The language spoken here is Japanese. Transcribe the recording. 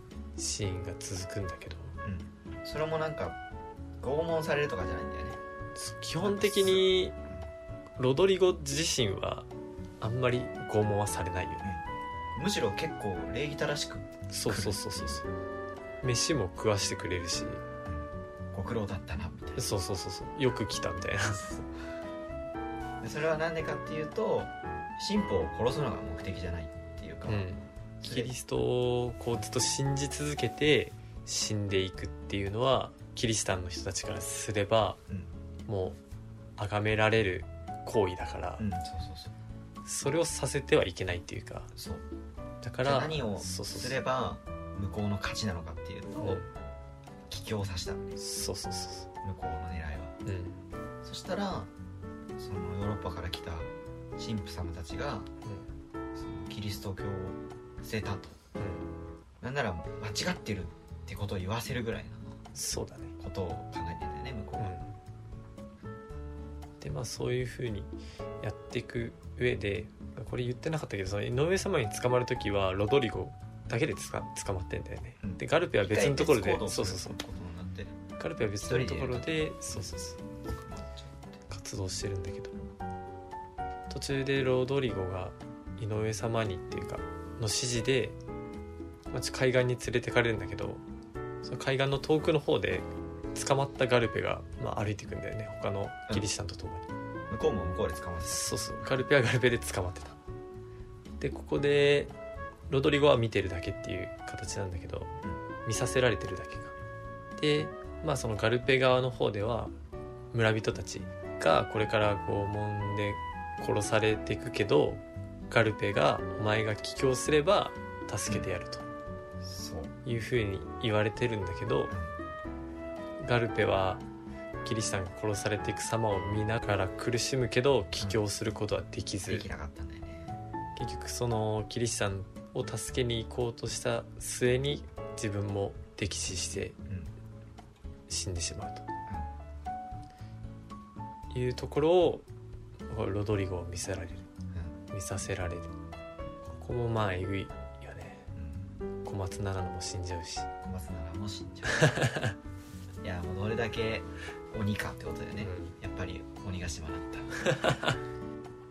シーンが続くんだけどうんそれもなんか拷問されるとかじゃないんだよね基本的にロドリゴ自身はあんまり拷問はされないよねむしろ結構礼儀正しくそうそうそうそうそう 飯も食わしてくれるしご苦労だったなみたいなそうそうそうそうよく来たみたいな でそれは何でかっていうと神父を殺すのが目的じゃないっていうか、うんそキれリストをこうずっと信じ続けて死んでいくっていうのはキリシタンの人たちからすればうんもう崇められる行為だからうん、そうそうそうそれをさせてはいけないっていうかそうだかじゃらあ何そうをそうすそれうば向こうの勝ちなのかっていうのを帰郷させたのねそうそうそ向こうの狙いはううんそしたらそのヨーロッパから来た神父様たちが、そのキリスト教を捨てたとうんなんなら間違ってるってことを言わせるぐらいそうだねなことを考えてんだよね向こうは、うんでまあそういうふうにやっていく上でこれ言ってなかったけどその井上様に捕まる時はロドリゴだけでつか捕まってんだよねうんでガルペは別のところで一回別行動すそるうそうそうことになってカルペは別のところでそうそうそう活動してるんだけど途中でロドリゴが井上様にっていうかの指示で、まあち海岸に連れてかれるんだけどその海岸の遠くの方で捕まったガルペが、まあ、歩いていくんだよね他のキリシタンと共に、向こうも向こうで捕まってそうそうガルペはガルペで捕まってたでここでロドリゴは見てるだけっていう形なんだけど、見させられてるだけかでまあそのガルペ側の方では村人たちがこれから拷問で殺されていくけどガルペが「お前が帰郷すれば助けてやる」とたそういうふうに言われてるんだけどガルペはキリシタンが殺されていく様を見ながら苦しむけど帰郷することはできず、できなかったんだよね結局そのキリシタンを助けに行こうとした末に自分も溺死してうん死んでしまうというところをロドリゴを見せられる見させられるここもまあえぐいよねうん小松菜奈々も死んじゃうし小松菜奈も死んじゃ ういやもうどれだけ鬼かってことだよね、やっぱり鬼ヶ島だった